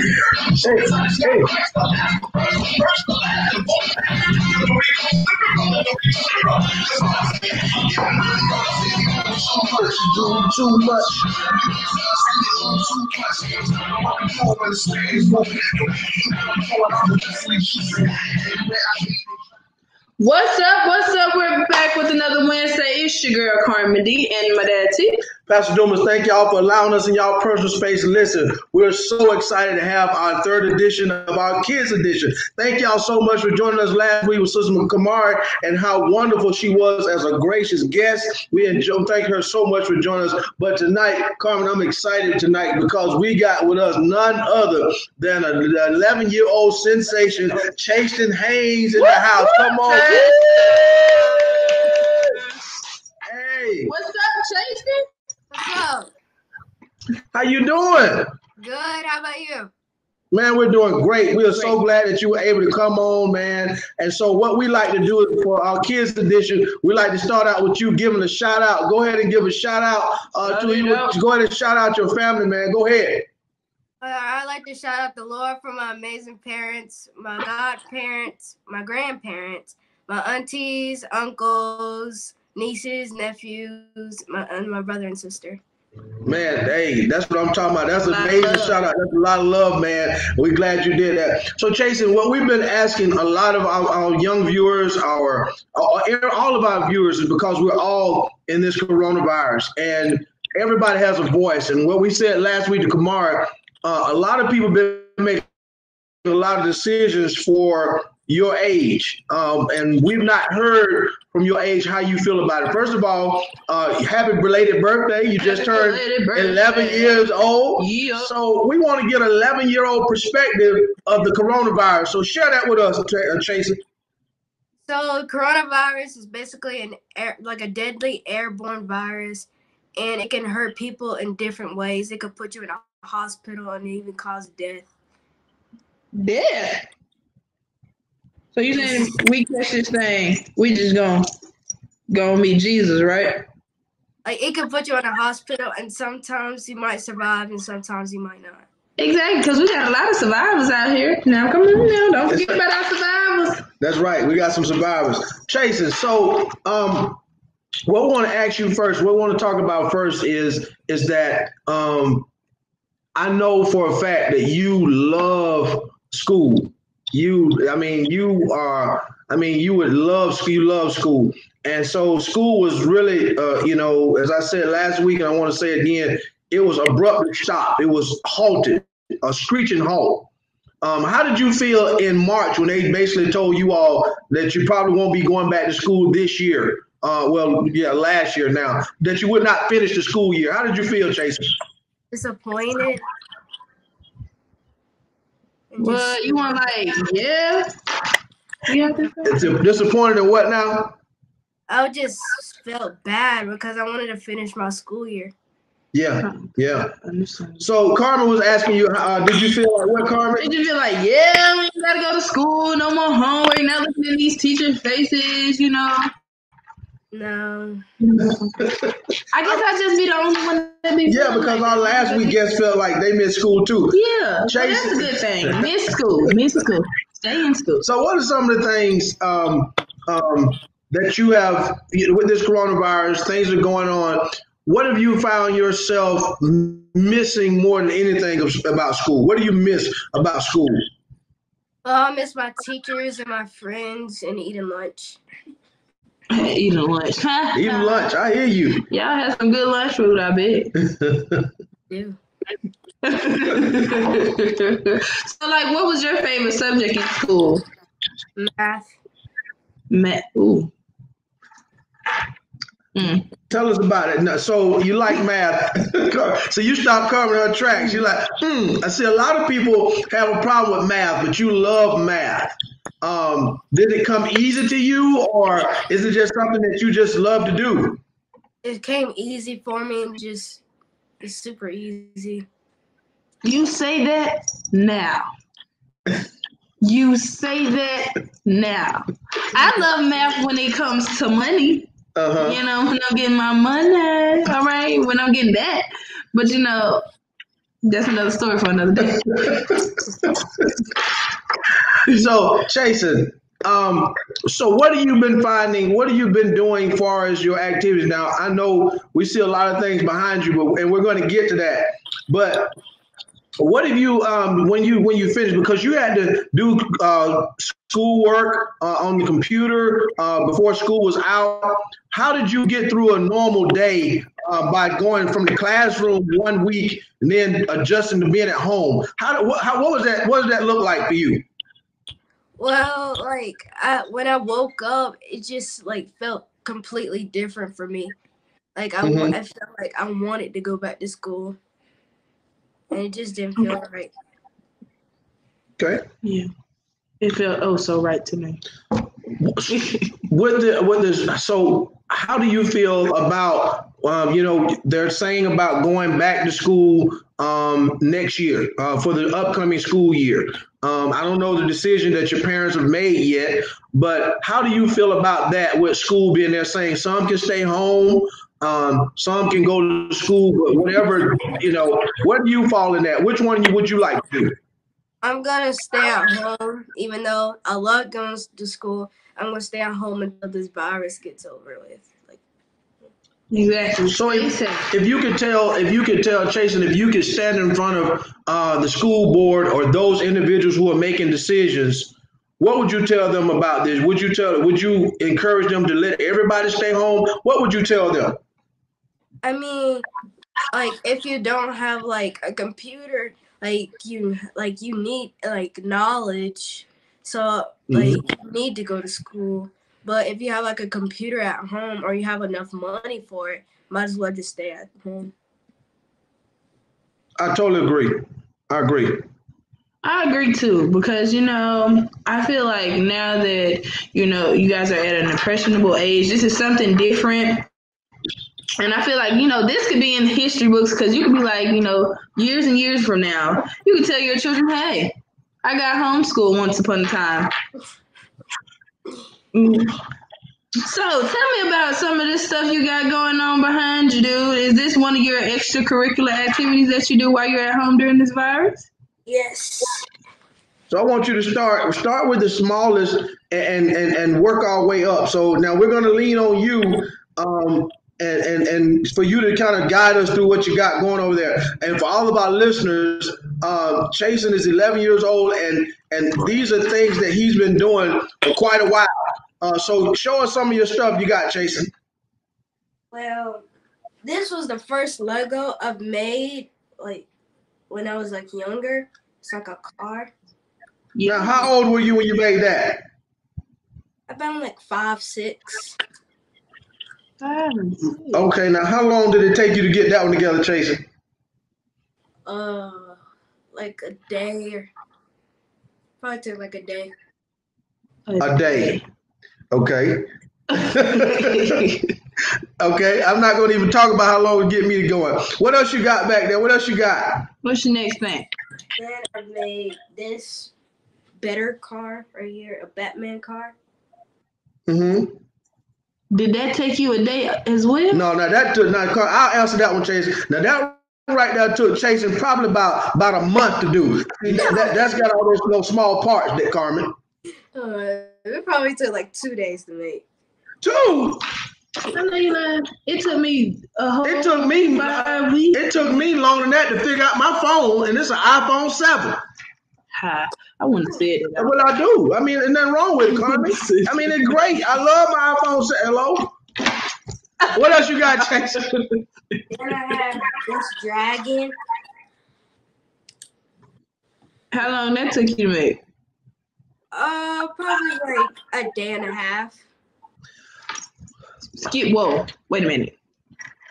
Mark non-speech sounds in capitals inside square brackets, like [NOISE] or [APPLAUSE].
too much. What's up? What's up? We're back with another Wednesday. It's your girl Carmen D and my. Pastor Dumas, thank y'all for allowing us in y'all personal space. Listen, we're so excited to have our third edition of our kids edition. Thank y'all so much for joining us last week with Sister Kamari and how wonderful she was as a gracious guest. We enjoy thank her so much for joining us. But tonight, Carmen, I'm excited tonight because we got with us none other than an 11 year old sensation, Chasten Haynes in the house. Come on. Hey, What's up, Chasey? What's up? how you doing? Good. How about you? Man, we're doing great. We are so glad that you were able to come on, man. And so, what we like to do is for our kids edition, we like to start out with you giving a shout out. Go ahead and give a shout out uh, to you. Go ahead and shout out your family, man. Go ahead. Uh, I'd like to shout out the Lord for my amazing parents, my godparents, my grandparents, my aunties, uncles, nieces, nephews, my, and my brother and sister. Man, hey, that's what I'm talking about. That's an amazing shout out. That's a lot of love, man. We're glad you did that. So, Chasen, what we've been asking a lot of our, our young viewers, our all of our viewers, is because we're all in this coronavirus and everybody has a voice. And what we said last week to Kamara, uh, a lot of people been making a lot of decisions for your age, um, and we've not heard from your age how you feel about it. First of all, uh, happy belated birthday! You just Happy turned 11 years old. Yeah. So we want to get an 11 year old perspective of the coronavirus. So share that with us, Ch- uh, So, coronavirus is basically an air, like a deadly airborne virus, and it can hurt people in different ways. It could put you in a hospital and even cause death. Death. So you saying we catch this thing, we just gonna go meet Jesus, right? Like it could put you in a hospital, and sometimes you might survive, and sometimes you might not. Exactly, because we got a lot of survivors out here. Now come on now, don't forget about our survivors. That's right. We got some survivors. Chasen, so um, what we want to ask you first, what we want to talk about first is is that um, I know for a fact that you love school. You, I mean, you are. I mean, you would love. You love school, and so school was really, uh, you know, as I said last week, and I want to say again, it was abruptly stopped. It was halted, a screeching halt. Um, how did you feel in March when they basically told you all that you probably won't be going back to school this year? Uh, well, yeah, last year now that you would not finish the school year. How did you feel, Jason? Disappointed. And Well, you want like, yeah. yeah have to It's disappointed in what now? I just felt bad because I wanted to finish my school year. Yeah, yeah. So Carmen was asking you, uh, did you feel like what, Carmen? Did you feel like, yeah, we gotta go to school, no more homework, not looking at these teachers' faces, you know? No. I guess I just be the only one that be Yeah, because like our that. last week guests felt like they missed school too. Yeah, so that's a good thing. Miss school, miss school, stay in school. So, what are some of the things um, um, that you have with this coronavirus? Things are going on. What have you found yourself missing more than anything about school? What do you miss about school? Well, I miss my teachers and my friends and eating lunch. [LAUGHS] Eating lunch. [LAUGHS] Eating lunch. I hear you. Y'all had some good lunch food, I bet. Ew. [LAUGHS] so, like, what was your favorite subject in school? Math. Math. Ooh. Mm. Tell us about it. No, So you like math. so you stopped covering her tracks. You're like, hmm. I see a lot of people have a problem with math, but you love math. Um, did it come easy to you, or is it just something that you just love to do? It came easy for me and just it's super easy. You say that now. You say that now. I love math when it comes to money. Uh-huh. You know, when I'm getting my money, all right, when I'm getting that. But you know, that's another story for another day. [LAUGHS] [LAUGHS] so, Jason, um, so what have you been finding? What have you been doing as far as your activities? Now, I know we see a lot of things behind you, but and we're going to get to that. But what have you um, when you when you finish because you had to do uh, schoolwork uh, on the computer uh, before school was out how did you get through a normal day uh, by going from the classroom one week and then adjusting to being at home how, what, how what was that what does that look like for you Well, like I, when I woke up, it just like felt completely different for me. Like I, wa- Mhm. I felt like I wanted to go back to school, and it just didn't feel right. okay Yeah. It felt oh so right to me. [LAUGHS] with the with this so how do you feel about um, you know they're saying about going back to school um, next year uh, for the upcoming school year um, i don't know the decision that your parents have made yet but how do you feel about that with school being there saying some can stay home um, some can go to school but whatever you know where do you fall in that which one would you like to do I'm gonna stay at home, even though I love going to school. I'm gonna stay at home until this virus gets over with. Like, Exactly. So if, if you could tell, if you could tell, Chasen, if you could stand in front of uh, the school board or those individuals who are making decisions, what would you tell them about this? Would you tell, would you encourage them to let everybody stay home? What would you tell them? I mean, like if you don't have like a computer, like you like you need like knowledge, so like you need to go to school. But if you have like a computer at home or you have enough money for it, might as well just stay at home. I totally agree. I agree. I agree too, because you know, I feel like now that you know you guys are at an impressionable age, this is something different. And I feel like, you know, this could be in history books because you could be like, you know, years and years from now, you could tell your children, hey, I got homeschooled once upon a time. So tell me about some of this stuff you got going on behind you, dude. Is this one of your extracurricular activities that you do while you're at home during this virus? Yes. So I want you to start start with the smallest and and and work our way up. So now we're going to lean on you um, and and and for you to kind of guide us through what you got going over there. And for all of our listeners, uh, Chasen is 11 years old, and and these are things that he's been doing for quite a while. Uh, so show us some of your stuff you got, Chasen. Well, this was the first Lego I've made like when I was like younger. It's like a car. Now, how old were you when you made that? About like five, six. Okay, now how long did it take you to get that one together, Chasen? Uh, like a day or probably took like a day. A day. Okay. [LAUGHS] okay, I'm not going to even talk about how long it get me to going. What else you got back there? What else you got? What's your next thing? Then I made this better car right here, a Batman car. Mm-hmm. Did that take you a day as well? No, no, that took not. I'll answer that one, Chase. Now that right there took chasing probably about about a month to do. That, that's got all those those small parts, that Carmen. Uh, it probably took like two days to make. Two. I know you lying. It took me a whole It took me. five weeks. It took me longer than that to figure out my phone, and it's an iPhone seven. Ha, I wouldn't have said That's it. what I do. I mean, there's nothing wrong with it, [LAUGHS] Carmen. I mean, it's great. I love my iPhone. se- Hello. What else you got, Chase? Then I have this dragon. How long that took you to make? Uh, probably like a day and a half. Skip. Whoa. Wait a minute.